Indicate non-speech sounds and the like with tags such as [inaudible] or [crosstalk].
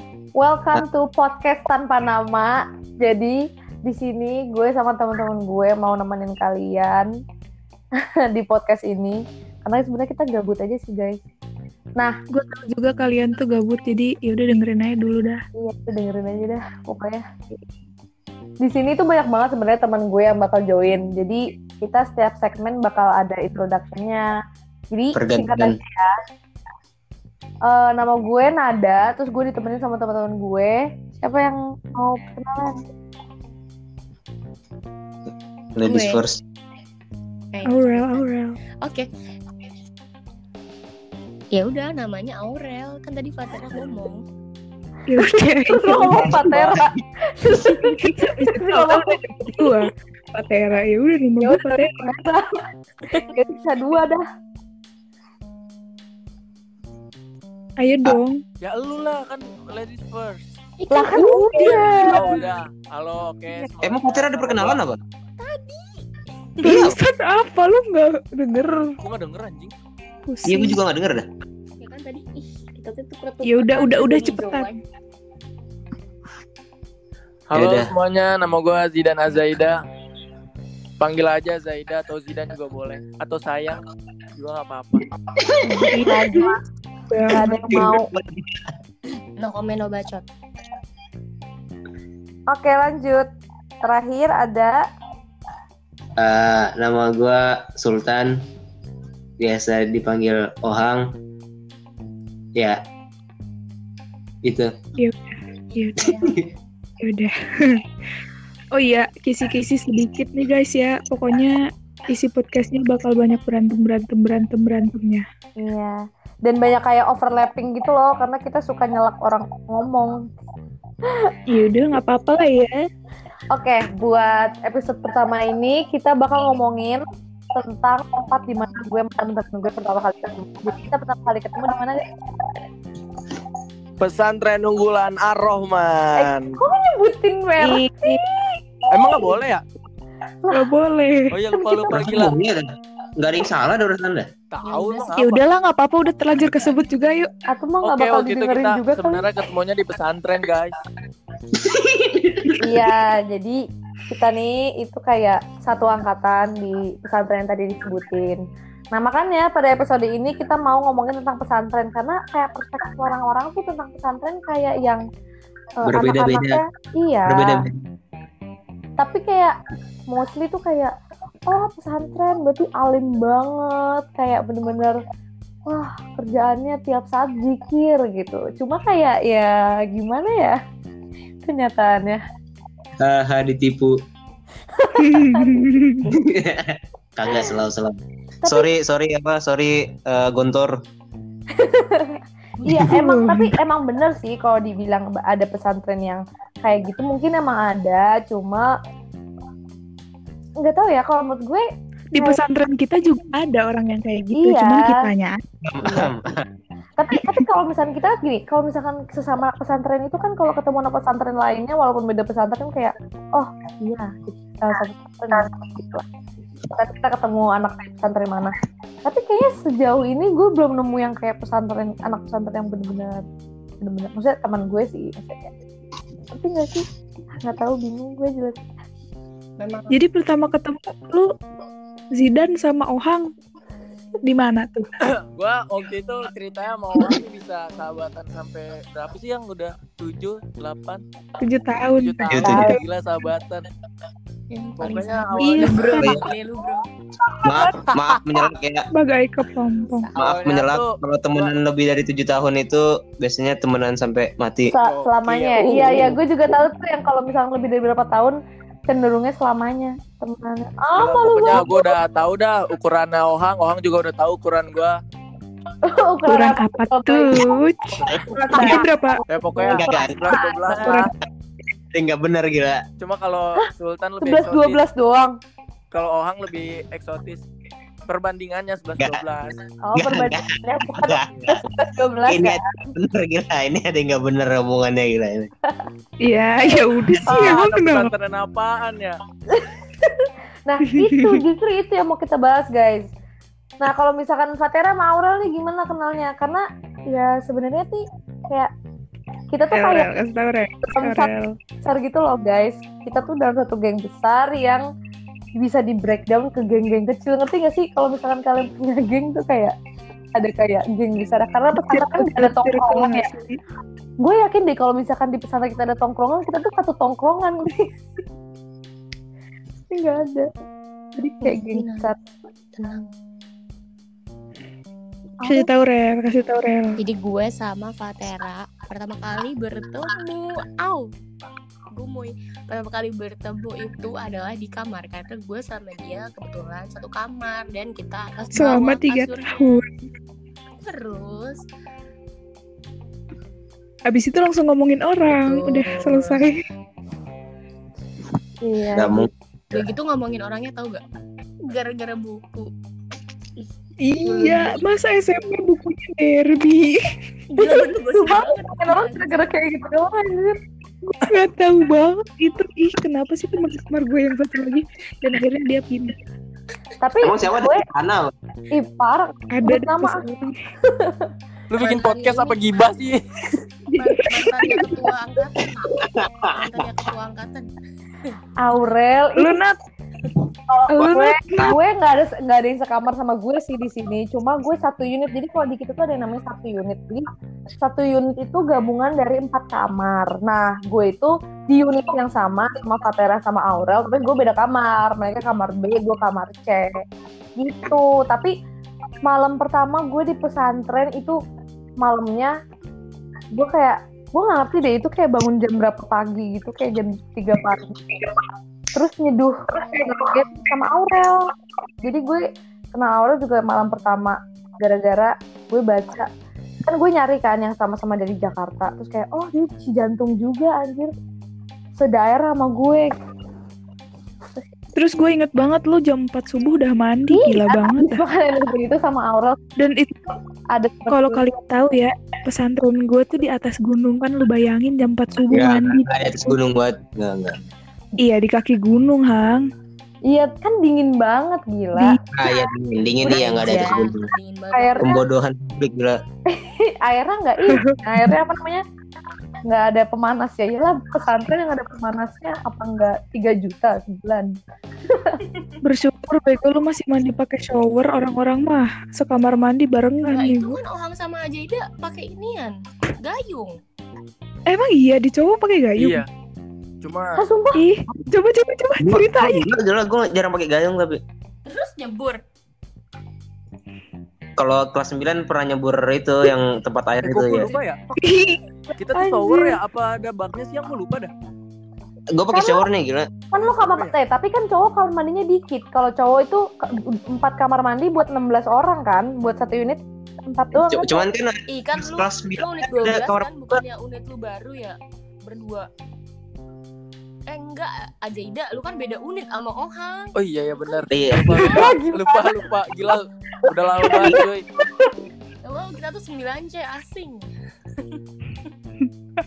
Welcome to podcast tanpa nama. Jadi di sini gue sama teman-teman gue mau nemenin kalian [laughs] di podcast ini karena sebenarnya kita gabut aja sih guys. Nah, gue tahu juga kalian tuh gabut jadi yaudah dengerin aja dulu dah. Iya, dengerin aja dah pokoknya. Di sini tuh banyak banget sebenarnya teman gue yang bakal join. Jadi kita setiap segmen bakal ada introduction-nya. Jadi singkat aja ya. Uh, nama gue Nada, terus gue ditemenin sama teman-teman gue. Siapa yang mau kenalan? Ladies gue. first. Aurel, Aurel. Oke. Okay. Ya udah namanya Aurel, kan tadi Fatera ngomong. Ya udah. [laughs] ngomong Fatera. ngomong dua. Patera ya udah nama gue Patera. Ya bisa dua dah. Ayo dong. Ya lu lah kan ladies first. Lah kan udah. Oh udah. Halo, oke. Okay, Emang Patera ada perkenalan apa? Tadi. Barusan apa lu nggak denger? Gue nggak denger anjing. Iya gue juga nggak denger dah. Ya kan tadi ih kita tuh Ya udah udah udah cepetan. Halo Yaudah. semuanya, nama gue Zidan Azaida. Panggil aja Zaida atau Zidan juga boleh. Atau sayang juga nggak apa-apa. Gak ada yang mau. No comment, no bacot. Oke lanjut. Terakhir ada. Uh, nama gue Sultan. Biasa dipanggil Ohang. Ya. Itu. Ya udah. Ya udah. [laughs] oh iya, kisi-kisi sedikit nih guys ya. Pokoknya isi podcastnya bakal banyak berantem berantem berantem berantemnya. Iya dan banyak kayak overlapping gitu loh karena kita suka nyelak orang ngomong. Ya udah nggak apa-apa lah ya. Oke buat episode pertama ini kita bakal ngomongin tentang tempat di mana gue mantan gue pertama kali ketemu. Jadi kita pertama kali ketemu di mana pesantren unggulan Ar-Rahman. Eh, kok nyebutin merek sih? Emang nggak boleh ya? Nggak boleh. Oh iya lupa lupa. Gila nggak ada yang salah ada urusan dah tahu ya udahlah nggak apa-apa. Udah terlanjur kesebut juga yuk. Aku mah nggak bakal didengerin kita juga sebenarnya ketemunya di pesantren guys. [laughs] Iya jadi kita nih itu kayak satu angkatan di pesantren yang tadi disebutin. Nah makanya pada episode ini kita mau ngomongin tentang pesantren karena kayak perspektif orang-orang tuh tentang pesantren kayak yang uh, berbeda-beda. iya. Berbeda-beda. Tapi kayak mostly tuh kayak oh pesantren berarti alim banget. Kayak bener-bener wah kerjaannya tiap saat zikir gitu. Cuma kayak ya gimana ya kenyataannya? Haha ditipu. [laughs] Kagak selalu selalu tapi... sorry sorry apa? Sorry uh, gontor. Iya emang tapi emang bener sih kalau dibilang ada pesantren yang kayak gitu. Mungkin emang ada cuma nggak tahu ya kalau menurut gue di pesantren kita juga ada orang yang kayak gitu iya. cuman kitanya iya. [laughs] tapi tapi kalau misalnya kita gini kalau misalkan sesama pesantren itu kan kalau ketemu anak pesantren lainnya walaupun beda pesantren kayak oh iya kita satu pesantren gitu lah. Kita, kita ketemu anak pesantren mana. Tapi kayaknya sejauh ini gue belum nemu yang kayak pesantren anak pesantren yang benar-benar benar-benar maksudnya teman gue sih maksudnya. Tapi nggak sih? Nggak tahu bingung gue jelas Memang. Jadi pertama ketemu lu Zidan sama Ohang di mana tuh? [coughs] gua waktu itu ceritanya mau Ohang bisa sahabatan sampai berapa sih yang udah tujuh delapan tujuh tahun. tujuh tahun. Gila sahabatan. Pokoknya awalnya bro, lu bro. Maaf, maaf menyelak ya. Bagai kepompong. Maaf menyelak kalau temenan lebih dari tujuh tahun itu biasanya temenan sampai mati. selamanya. Iya, iya, gue juga tahu tuh yang kalau misalnya lebih dari berapa tahun cenderungnya selamanya temenannya ah malu pokoknya gue udah tahu dah ukuran Ohang Ohang juga udah tahu ukuran gue [laughs] ukuran apa tuh? ukuran berapa? Ya pokoknya enggak belas lah enggak benar gila. Cuma kalau Sultan lebih sebelas dua belas doang. Kalau Ohang lebih eksotis perbandingannya 11 12. Oh, perbandingannya bukan 11 12 ini ya. bener gila, ini ada yang nggak bener omongannya gila ini. Iya, ya udah sih ah, emang kenapa? apaan ya? [laughs] nah, itu justru itu yang mau kita bahas, guys. Nah, kalau misalkan Fatera sama Aurel nih gimana kenalnya? Karena ya sebenarnya sih kayak kita tuh kayak Aurel, Aurel. besar gitu loh guys kita tuh dalam satu geng besar yang bisa di breakdown ke geng-geng kecil. Ngerti gak sih? Kalau misalkan kalian punya geng tuh kayak ada kayak geng besar karena pesantren kan ada tongkrongan ya. gue yakin deh kalau misalkan di pesantren kita ada tongkrongan kita tuh satu tongkrongan. [laughs] Nggak ada. Jadi kayak geng Tenang. besar. Tenang. Kasih tau Rel, kasih tau Rel. jadi gue sama Fatera pertama kali bertemu. Au gue mau pertama kali bertemu itu adalah di kamar karena gue sama dia kebetulan satu kamar dan kita atas Selama tiga tahun. terus Abis itu langsung ngomongin orang. Betul. Udah selesai. iya udah gitu ngomongin orangnya tau gak gara-gara buku Iya, masa SMP bukunya Derby. Gila, bener, banget. kan orang gara-gara kayak gitu doang anjir Gak tahu banget itu. Ih, kenapa sih teman kamar gue yang satu lagi? Dan akhirnya dia pindah. tapi Emang siapa gue ih parah Ada nama. [laughs] Lu bikin podcast ini. apa gibah sih? mantannya ketua [laughs] angkatan mantannya ketua angkatan Aurel Lu Nat, oh, gue gue nggak ada nggak ada yang sekamar sama gue sih di sini. Cuma gue satu unit. Jadi kalau di kita tuh ada yang namanya satu unit. Jadi satu unit itu gabungan dari empat kamar. Nah gue itu di unit yang sama sama Fatera sama Aurel tapi gue beda kamar. Mereka kamar B gue kamar C. Gitu. Tapi malam pertama gue di pesantren itu malamnya gue kayak gue nggak ngerti deh itu kayak bangun jam berapa pagi gitu kayak jam 3 pagi terus nyeduh ngeget sama Aurel jadi gue kenal Aurel juga malam pertama gara-gara gue baca kan gue nyari kan yang sama-sama dari Jakarta terus kayak oh dia si jantung juga anjir sedaerah sama gue Terus gue inget banget lu jam 4 subuh udah mandi. Gila banget. itu sama Aurel Dan itu ada kalau kalian tahu ya, pesantren gue tuh di atas gunung kan lu bayangin jam 4 subuh Enggak, mandi. ada atas gunung buat. Enggak, enggak. Iya, di kaki gunung, Hang. iya kan dingin banget gila Ah, iya dingin, dingin iya enggak ada Aja, gunung. dingin banget airnya Pembodohan publik gila. [laughs] airnya nggak ih airnya apa namanya nggak ada pemanas ya iyalah pesantren yang ada pemanasnya apa enggak 3 juta sebulan [laughs] Bersyukur bego lu masih mandi pakai shower, orang-orang mah sekamar mandi barengan Nah, nih. itu kan orang sama Ajaida pakai inian gayung Emang iya di cowok pakai gayung? Iya. Cuma ah sumpah Ih, coba coba coba ceritain. Gila, gila gue jarang pakai gayung tapi terus nyebur kalau kelas 9 pernah nyebur itu yang tempat air eh, itu gue ya. lupa ya? Kita tuh shower ya? Apa ada baknya sih? Aku lupa dah. Gue pakai shower nih gila. kan lo kamar eh, tapi kan cowok kamar mandinya dikit kalau cowok itu empat kamar mandi buat 16 orang kan buat satu unit empat doang C- kan? cuman kan Ih kan lu, kelas lu 9 unit ada 12 kamar kan bukannya unit lu baru ya berdua Eh enggak Ajaida lu kan beda unit sama Ohang Oh iya ya benar. Iya. Lupa, lupa, gila. lupa, lupa. Gila. Udah lama banget cuy. Halo kita tuh 9 C asing